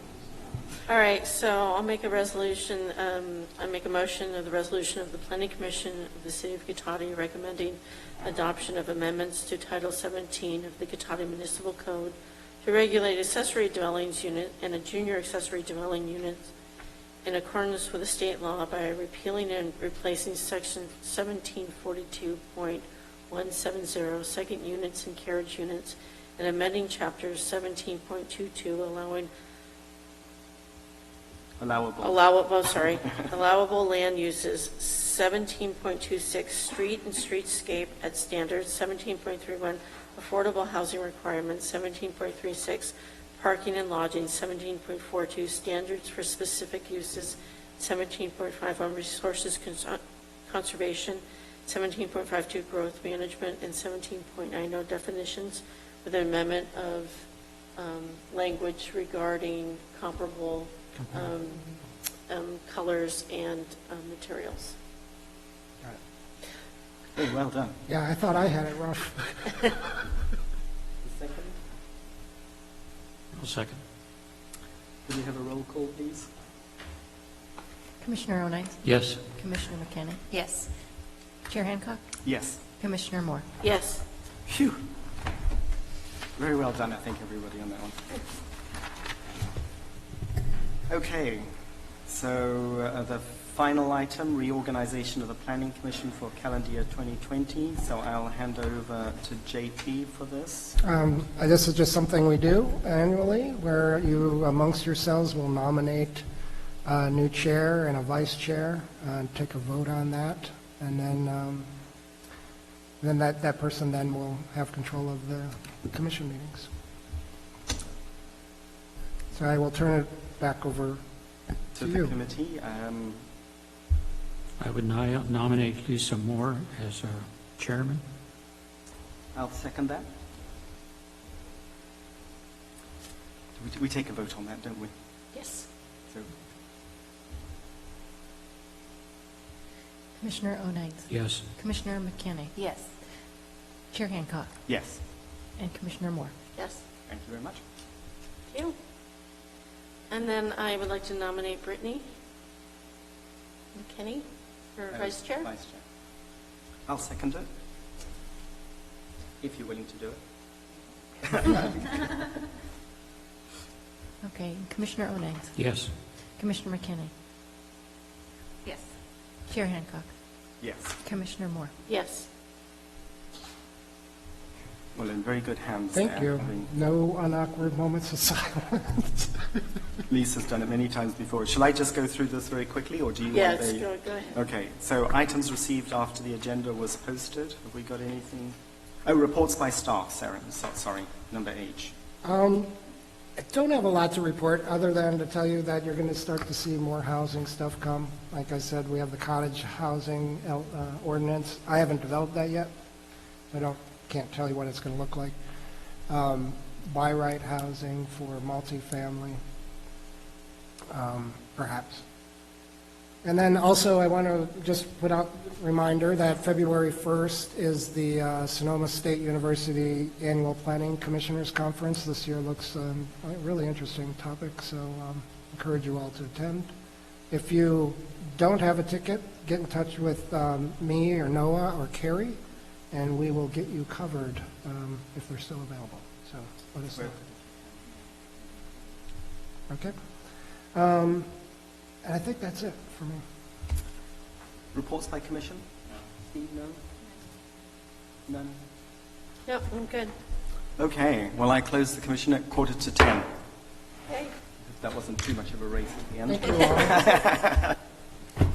All right, so I'll make a resolution, um, I make a motion of the resolution of the Planning Commission of the City of Guitati recommending adoption of amendments to Title 17 of the Guitati Municipal Code to regulate accessory dwellings unit and a junior accessory dwelling unit in accordance with the state law by repealing and replacing section 1742.170, second units and carriage units, and amending chapter 17.22, allowing Allowable. allowable, oh, sorry, allowable land uses, 17.26, street and streetscape at standards, 17.31, affordable housing requirements, 17.36, parking and lodging, 17.42, standards for specific uses, 17.51, resources cons- conservation, 17.52, growth management, and 17.90, definitions, with an amendment of um, language regarding comparable um, um, colors and um, materials. Hey, Oh, well done. Yeah, I thought I had it rough. I'll second. Could we have a roll call, please? Commissioner O'Naitz? Yes, Commissioner McKenna? Yes. Chair Hancock? Yes. Commissioner Moore? Yes, Phew. Very well done, I think, everybody on that one. Okay, so uh, the final item, reorganization of the Planning Commission for calendar year 2020. So I'll hand over to JP for this. Um, uh, This is just something we do annually, where you amongst yourselves will nominate a new chair and a vice chair, uh, and take a vote on that, and then, um, then that, that person then will have control of the commission meetings. So I will turn it back over To to the you. committee, um, I would ni- nominate Lisa Moore as our chairman. I'll second that. We- We take a vote on that, don't we? Yes. So Commissioner O'Naitz? Yes, Commissioner McKenna? Yes. Chair Hancock? Yes, And Commissioner Moore? yes, thank you very much. thank you. And then I would like to nominate Brittany McKinney for Uh, vice chair. Vice Chair. I'll second it, if you're willing to do it. Okay, Commissioner O'Naitz? yes, Commissioner McKenna? Yes. Chair Hancock? Yes. Commissioner Moore? Yes, Well, in very good hands. Thank there. you. I mean, No unawkward moments of silence. Lisa's done it many times before. Shall I just go through this very quickly, or do you want yes, the... go go ahead. Okay, so items received after the agenda was posted. Have we got anything? Oh, reports by staff, Sarah, so- sorry, number H. Um, I don't have a lot to report, other than to tell you that you're going to start to see more housing stuff come. Like I said, we have the cottage housing el- uh, ordinance. I haven't developed that yet. I don't, can't tell you what it's going to look like. Um, Buy right housing for multifamily, um, perhaps. And then also, I want to just put out a reminder that February 1st is the uh, Sonoma State University Annual Planning Commissioners Conference. This year looks um, a really interesting topic, so um, encourage you all to attend. If you don't have a ticket, get in touch with um, me or Noah or Carrie, and we will get you covered um, if they're still available. So let us know. Okay? Um, And I think that's it for me. Reports by commission? Steve, no? None? Yep, I'm good. Okay, well, I close the commission at quarter to 10. Okay. That wasn't too much of a race at the end. Thank you all.